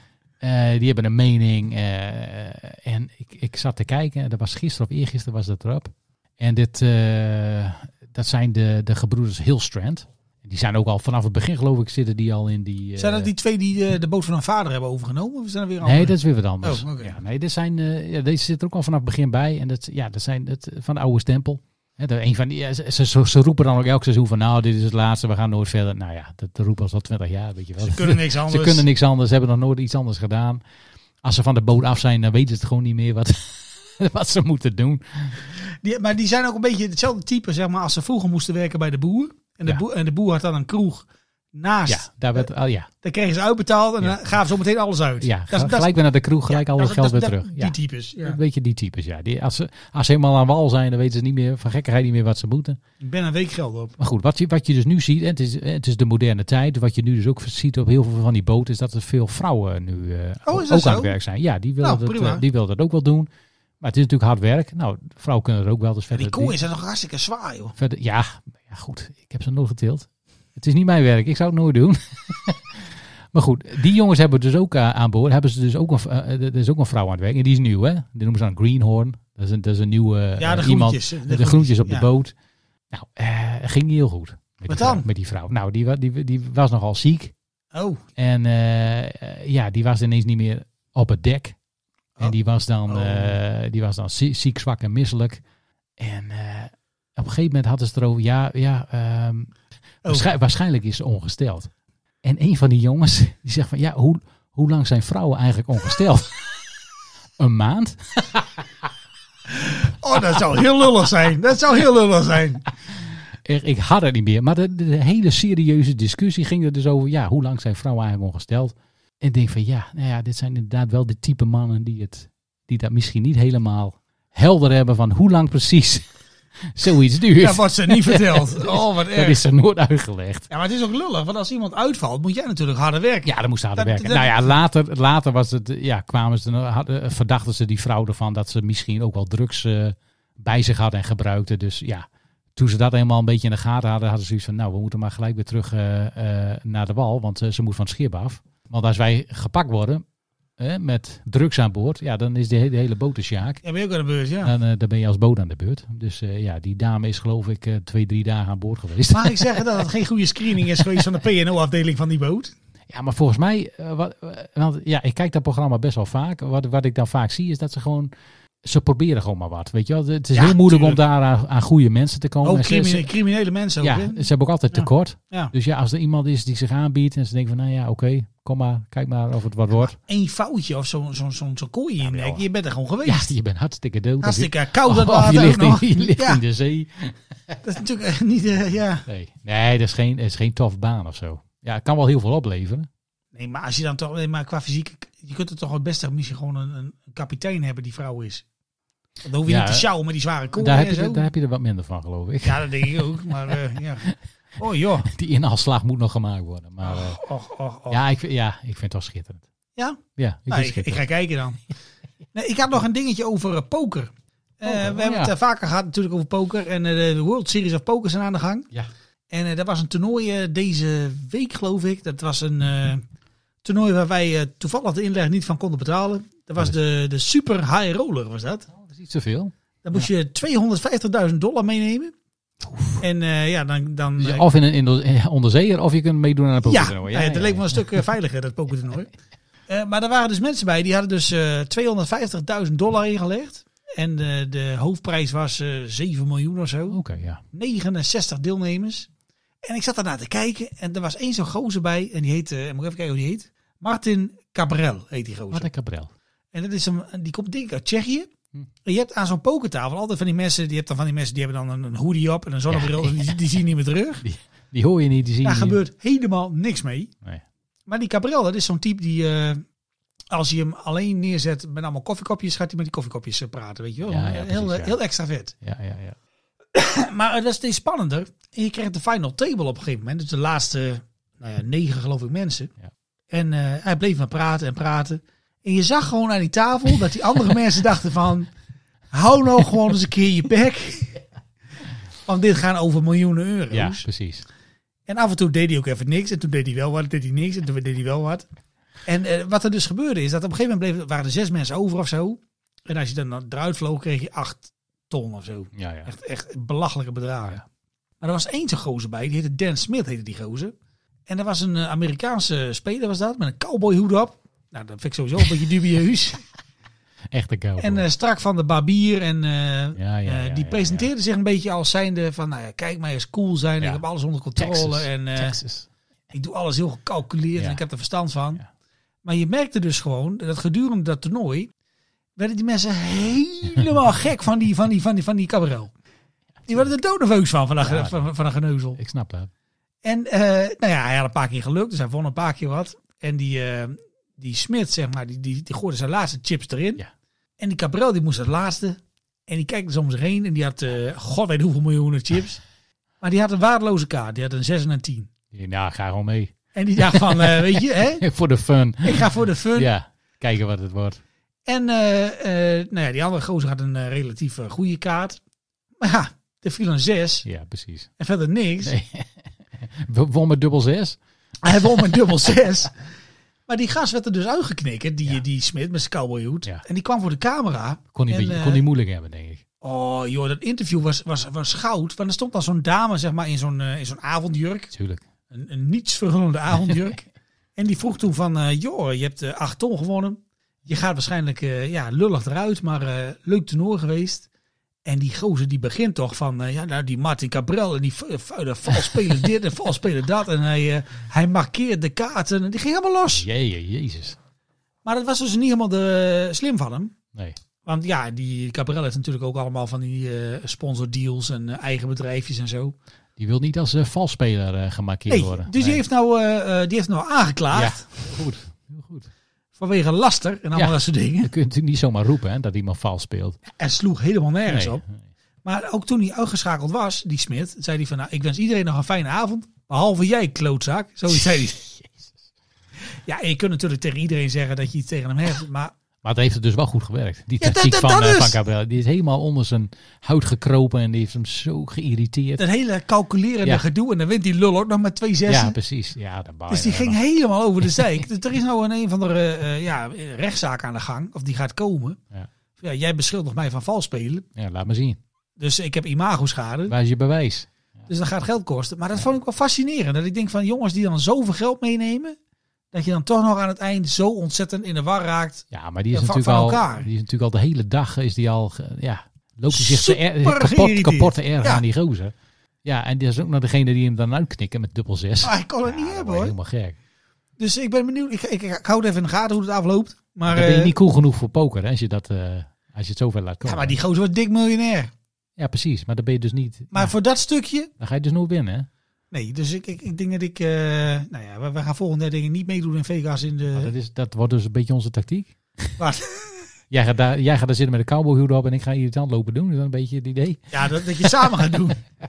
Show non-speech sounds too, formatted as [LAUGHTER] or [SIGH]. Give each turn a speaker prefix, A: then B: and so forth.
A: eh, die hebben een mening. eh, en ik, ik zat te kijken, dat was gisteren of eergisteren was dat erop. En dit, eh, dat zijn de, de gebroeders Hillstrand. Die zijn ook al vanaf het begin, geloof ik, zitten die al in die... eh,
B: Zijn dat die twee die eh, de boot van hun vader hebben overgenomen? Of zijn er weer
A: Nee,
B: andere?
A: dat is weer wat anders.
B: Oh, oké.
A: ja, nee, dit zijn, eh, ja, deze zit er ook al vanaf het begin bij. En dat, ja, dat zijn het, van de oude stempel. Hè, dat een van die, ja, ze, ze, ze roepen dan ook elk seizoen van, nou, dit is het laatste, we gaan nooit verder. Nou ja, dat roepen ze al twintig jaar, weet je wel.
B: Ze kunnen niks
A: [LAUGHS]
B: anders.
A: Ze kunnen niks anders, ze hebben nog nooit iets anders gedaan. Als ze van de boot af zijn, dan weten ze het gewoon niet meer wat, [LAUGHS] wat ze moeten doen.
B: Die- maar die zijn ook een beetje hetzelfde type, zeg maar, als ze vroeger moesten werken bij de boer. En de,
A: Ja.
B: boer, en de boer had dan een kroeg. naast.
A: Ja, daar werd, ah, ja,
B: Dan kregen ze uitbetaald en
A: Ja.
B: dan gaven ze meteen alles uit.
A: ja.
B: dat is- dat is-
A: gelijk weer naar de kroeg, gelijk al
B: dat
A: het
B: is-
A: geld
B: dat
A: weer
B: is-
A: terug.
B: dat-
A: Ja.
B: Die types. Ja.
A: Een beetje die types, ja. Die, als, ze, als ze helemaal aan wal zijn, dan weten ze niet meer van gekkigheid niet meer wat ze moeten.
B: Ik ben een week geld op.
A: Maar goed, wat je, wat je dus nu ziet, en het is, het is de moderne tijd. Wat je nu dus ook ziet op heel veel van die boten, is dat er veel vrouwen nu eh,
B: Oh, is dat
A: ook aan
B: zo?
A: het werk zijn. Ja, die willen,
B: Nou,
A: dat,
B: prima.
A: eh, die willen dat ook wel doen. Maar het is natuurlijk hard werk. Nou, vrouwen kunnen er ook wel. Dus verder,
B: Die koeien zijn nog hartstikke zwaar, joh.
A: verder, ja, ja, goed. Ik heb ze nooit getild. Het is niet mijn werk. Ik zou het nooit doen. [LAUGHS] maar goed, die jongens hebben dus ook eh, aan boord. Hebben ze dus ook een, v- eh, er is ook een vrouw aan het werk. En die is nieuw, hè? Die noemen ze dan Greenhorn. Dat is een, dat is een nieuwe eh,
B: Ja, de
A: iemand.
B: groentjes.
A: De, groentjes op de
B: ja.
A: boot. Nou, eh, ging niet heel goed. Met die
B: Wat
A: vrouw-
B: dan?
A: met die vrouw. Nou, die, wa- die, die was nogal ziek.
B: Oh,
A: En eh, eh, ja, die was ineens niet meer op het dek. En
B: Oh.
A: die was dan,
B: Oh.
A: eh, die was dan zie- ziek, zwak en misselijk. En eh, op een gegeven moment hadden ze het erover, ja, ja ehm,
B: Oh.
A: waarschijn- waarschijnlijk is ze ongesteld. En een van die jongens, [LAUGHS] die zegt van, ja, hoe, hoe lang zijn vrouwen eigenlijk
B: [LAUGHS]
A: ongesteld? een maand?
B: oh, dat zou heel lullig zijn. Dat zou heel lullig
A: [LAUGHS]
B: zijn.
A: Ik, ik had het niet meer. Maar de, de hele serieuze discussie ging er dus over, ja, hoe lang zijn vrouwen eigenlijk ongesteld? En ik denk van, ja, nou ja, dit zijn inderdaad wel de type mannen die, het, die dat misschien niet helemaal helder hebben van hoe lang precies [LAUGHS] zoiets duurt.
B: Dat wordt ze niet
A: [LAUGHS]
B: verteld. Oh, wat
A: dat
B: erg.
A: is er nooit uitgelegd.
B: Ja, maar het is ook lullig, want als iemand uitvalt, moet jij natuurlijk harder werken.
A: Ja, dan moest ze harder
B: Dat-
A: werken.
B: dat-
A: nou ja, later, later was het, ja, kwamen ze, hadden, eh, verdachten ze die vrouw ervan dat ze misschien ook wel drugs eh, bij zich had en gebruikte. Dus ja, toen ze dat helemaal een beetje in de gaten hadden, hadden ze zoiets van, nou, we moeten maar gelijk weer terug eh, eh, naar de wal, want eh, ze moet van het schip af. Want als wij gepakt worden eh, met drugs aan boord, ja, dan is de hele, de hele boot een sjaak.
B: Ja, ben je ook aan de beurt, ja.
A: En eh, dan ben je als boot aan de beurt. Dus eh, ja, die dame is geloof ik eh, twee, drie dagen aan boord geweest.
B: Mag ik zeggen dat het geen goede screening is geweest van de PNO-afdeling van die boot?
A: Ja, maar volgens mij, eh, wat, eh, want ja, ik kijk dat programma best wel vaak. Wat, wat ik dan vaak zie is dat ze gewoon, ze proberen gewoon maar wat. Weet je wel, het is
B: Ja,
A: heel moeilijk om
B: tuurlijk.
A: daar aan, aan goede mensen te komen.
B: Ook
A: En ze-
B: crimine-
A: ze-
B: criminele mensen ook,
A: ja, dus-
B: hè?
A: ze hebben ook altijd
B: Ja.
A: tekort.
B: Ja.
A: Dus ja, als er iemand is die zich aanbiedt en ze denken van, nou ja, oké, kom maar, kijk maar of het wat wordt.
B: Eén foutje of zo'n zo, zo, zo kooi in je nek, je bent er gewoon
A: Ja,
B: geweest.
A: je bent hartstikke dood.
B: Hartstikke
A: Of
B: koud
A: Oh, je-
B: dat
A: of
B: water
A: je
B: ook
A: ligt,
B: nog.
A: in, [LAUGHS] je ligt
B: ja,
A: in de zee.
B: dat is natuurlijk eh, niet, eh, ja.
A: Nee, nee dat is geen, dat is geen tof baan of zo. Ja, het kan wel heel veel opleveren.
B: Nee, maar als je dan toch, nee, maar qua fysiek, je kunt er toch het beste misschien gewoon een, een kapitein hebben die vrouw is. Want Dan hoef je
A: Ja,
B: niet te sjouwen met die zware kooi
A: Daar heb,
B: en
A: je,
B: zo.
A: daar heb je er wat minder van, geloof ik. [LAUGHS]
B: Ja, dat denk ik ook, maar eh, ja. Oh joh,
A: Die inhaalslag moet nog gemaakt worden.
B: Oh.
A: Maar, eh,
B: och, och, och.
A: Ja, ik, vind- ja, ik vind het wel schitterend.
B: Ja?
A: Ja, ik
B: Nou,
A: vind het
B: ik, ik
A: schitterend.
B: ga kijken dan. Nee, ik had nog een dingetje over eh, poker. Eh,
A: Poker,
B: we
A: oh,
B: hebben
A: ja.
B: het eh, vaker gehad natuurlijk over poker. En eh, de World Series of Poker zijn aan de gang.
A: Ja.
B: En eh, er was een toernooi eh, deze week, geloof ik. Dat was een eh, toernooi waar wij eh, toevallig de inleg niet van konden betalen. Dat was de, de Super High Roller, was dat.
A: Dat is niet zoveel.
B: Dan moest je 250.000 dollar meenemen. En eh, ja, dan... dan
A: Dus
B: eh,
A: of in een indo- eh, onderzeeër, of je kunt meedoen aan een
B: ja,
A: pokertoernooi.
B: nou ja, dat leek me een stuk eh, veiliger, dat [LAUGHS] pokertoernooi. Eh maar er waren dus mensen bij, die hadden dus eh 250.000 dollar ingelegd. En eh, de hoofdprijs was eh 7 miljoen of
A: Oké,
B: zo.
A: ja.
B: 69 deelnemers. En ik zat daarna te kijken en er was één zo'n gozer bij. En die heet, eh, moet ik even kijken hoe die heet. Martin Cabrel heet die gozer.
A: Wat een cabrel.
B: En dat is een, die komt denk ik uit Tsjechië.
A: Hm.
B: En je hebt aan zo'n pokertafel altijd van die mensen, die hebt dan van die mensen die hebben dan een, een hoodie op en een zonnebril, die, die zien niet meer terug.
A: [LAUGHS] Die hoor je niet, die zie je
B: Daar
A: niet.
B: gebeurt helemaal niks mee.
A: Nee.
B: Maar die Cabrel, dat is zo'n type die, eh, als je hem alleen neerzet met allemaal koffiekopjes, gaat hij met die koffiekopjes eh, praten, weet je wel.
A: Ja, ja,
B: heel,
A: precies, ja.
B: heel extra vet.
A: Ja, ja, ja.
B: Maar eh, dat is steeds spannender. En je krijgt de final table op een gegeven moment. Dus de laatste nou ja, negen, geloof ik, mensen.
A: Ja.
B: En eh, hij bleef maar praten en praten. En je zag gewoon aan die tafel dat die andere [LAUGHS] mensen dachten van... Hou nou gewoon eens een keer
A: [LAUGHS]
B: je bek. Want dit gaan over miljoenen euro's.
A: Ja, precies.
B: En af en toe deed hij ook even niks. En toen deed hij wel wat, deed hij niks. En toen deed hij wel wat. En eh, wat er dus gebeurde is dat op een gegeven moment bleef, waren er zes mensen over of zo. En als je dan eruit vloog, kreeg je acht ton of zo.
A: Ja, ja.
B: Echt, echt belachelijke bedragen. Maar er was één zo'n gozer bij, die heette Dan Smith, heette die gozer. En er was een eh, Amerikaanse speler, was dat, met een cowboyhoed op. Nou, dat vind ik sowieso een beetje
A: [LAUGHS]
B: dubieus.
A: Echt een cowboy.
B: En eh, strak van de barbier. En eh,
A: ja, ja,
B: eh,
A: ja,
B: die
A: ja.
B: presenteerde zich een beetje als zijnde van, nou ja, kijk mij eens cool zijn.
A: Ja.
B: Ik heb alles onder controle.
A: Texas.
B: En eh,
A: Texas.
B: ik doe alles heel gecalculeerd
A: Ja.
B: en ik heb er verstand van.
A: Ja.
B: Maar je merkte dus gewoon dat gedurende dat toernooi werden die mensen
A: [LAUGHS]
B: helemaal gek van die, van die, van die, van die cabarel. Die werden er doodnerveus van, van, dat ge-
A: Ja,
B: van, van, van een geneuzel.
A: Ik snap dat.
B: En eh, nou ja, hij had een paar keer geluk, dus hij won een paar keer wat. En die, eh, die Smit, zeg maar, die, die, die gooide zijn laatste chips erin.
A: Ja.
B: En die Cabrel, die moest het laatste. En die kijkt soms heen en die had, eh, god weet hoeveel
A: [LAUGHS]
B: miljoenen chips. Maar die had een waardeloze kaart, die had een 6 en een 10.
A: Ik denk, nou, ga gewoon mee. [LAUGHS]
B: En die dacht van, eh, weet je, hè,
A: Voor de fun.
B: ik ga voor de fun.
A: Ja, kijken wat het wordt.
B: En eh, eh, nou ja, die andere gozer had een eh, relatief eh, goede kaart. Maar ja, er viel een 6
A: Ja, precies.
B: en verder niks.
A: Nee. We won met dubbel zes.
B: Hij won
A: [LAUGHS]
B: met dubbel 6. Maar die gas werd er dus uitgeknikkerd, die, die Smit met zijn cowboyhoed.
A: Ja.
B: En die kwam voor de camera.
A: Kon
B: En,
A: hij,
B: eh,
A: kon hij moeilijk hebben, denk ik.
B: Oh joh, dat interview was, was, was goud. Want er stond dan zo'n dame zeg maar, in zo'n eh, in zo'n avondjurk.
A: Tuurlijk.
B: Een, een nietsverhullende [LAUGHS] avondjurk. en die vroeg toen van, eh, joh, je hebt eh, acht ton gewonnen. Je gaat waarschijnlijk eh, ja, lullig eruit, maar eh, leuk toernooi geweest. En die gozer die begint toch van, eh, ja, nou, die Martin Cabrel en die eh, vu- vuile valspeler dit en valspeler dat. En hij, eh, hij markeert de kaarten en die ging helemaal los.
A: Jee, jezus.
B: Maar dat was dus niet helemaal de, slim van hem.
A: Nee.
B: Want ja, die Cabrel heeft natuurlijk ook allemaal van die eh, sponsordeals en eh, eigen bedrijfjes en zo.
A: Die wil niet als eh, valsspeler eh, gemarkeerd
B: Nee,
A: worden.
B: dus Die, heeft nou, eh, eh, die heeft nou aangeklaagd
A: Ja, goed. Heel goed.
B: vanwege laster en allemaal
A: Ja.
B: dat soort dingen.
A: Dan kun je natuurlijk niet zomaar roepen hè, dat iemand vals speelt.
B: En sloeg helemaal nergens
A: Nee.
B: op. Maar ook toen hij uitgeschakeld was, die Smit, zei hij van... Nou, ik wens iedereen nog een fijne avond, behalve jij, klootzak. Zoiets zei hij. Ja, en je kunt natuurlijk tegen iedereen zeggen dat je iets tegen hem hebt, maar...
A: Maar het heeft het dus wel goed gewerkt. Die
B: Ja, dat-
A: tactiek
B: dat-
A: van,
B: dat
A: eh,
B: dus.
A: van Gabriel. Die is helemaal onder zijn hout gekropen en die heeft hem zo geïrriteerd.
B: Dat hele calculerende
A: Ja.
B: gedoe en dan wint die lul ook nog met twee zessen.
A: ja, precies. Ja, dan baal je
B: Dus die
A: er
B: ging
A: nog.
B: helemaal over de zeik. Dus er is nou een een van de ja, rechtszaak aan de gang. Of die gaat komen.
A: Ja.
B: Ja, jij beschuldigt mij van vals spelen.
A: Ja, laat maar zien.
B: Dus ik heb imago-schade.
A: Waar is je bewijs?
B: Dus dat gaat geld kosten. Maar dat vond ik wel fascinerend. Dat ik denk van jongens die dan zoveel geld meenemen. Dat je dan toch nog aan het eind zo ontzettend in de war raakt.
A: Ja, maar die is,
B: Ja, van-
A: natuurlijk,
B: van
A: al,
B: elkaar.
A: die is natuurlijk al de hele dag is die al, ge- ja, loopt hij zich te er,
B: Super
A: kapot,
B: geïrriteerd.
A: kapot te erg
B: Ja.
A: aan die gozer. Ja, en die is ook nog degene die hem dan uitknikken met dubbel zes.
B: Ah, ik kon het
A: Ja,
B: niet
A: dan
B: hebben
A: word je
B: hoor.
A: helemaal gek.
B: Dus ik ben benieuwd. Ik, ik, ik hou het even in de gaten hoe het afloopt. Maar,
A: dan ben je
B: eh,
A: niet cool genoeg voor poker hè, als je, dat, eh, als je het zover laat komen.
B: ja, maar die gozer wordt dik miljonair.
A: Ja, precies. Maar dan ben je dus niet...
B: Maar
A: ja,
B: voor dat stukje
A: dan ga je dus nooit winnen. Hè?
B: Nee, dus ik, ik, ik denk dat ik... eh, nou ja, we, we gaan volgende dingen niet meedoen in Vegas in
A: Maar dat,
B: de...
A: is, dat wordt dus een beetje onze tactiek.
B: [LAUGHS] Wat?
A: Jij gaat daar, jij gaat daar zitten met een cowboyhoed op en ik ga irritant lopen doen. Is dat een beetje het idee?
B: Ja, dat, dat je het samen gaat doen.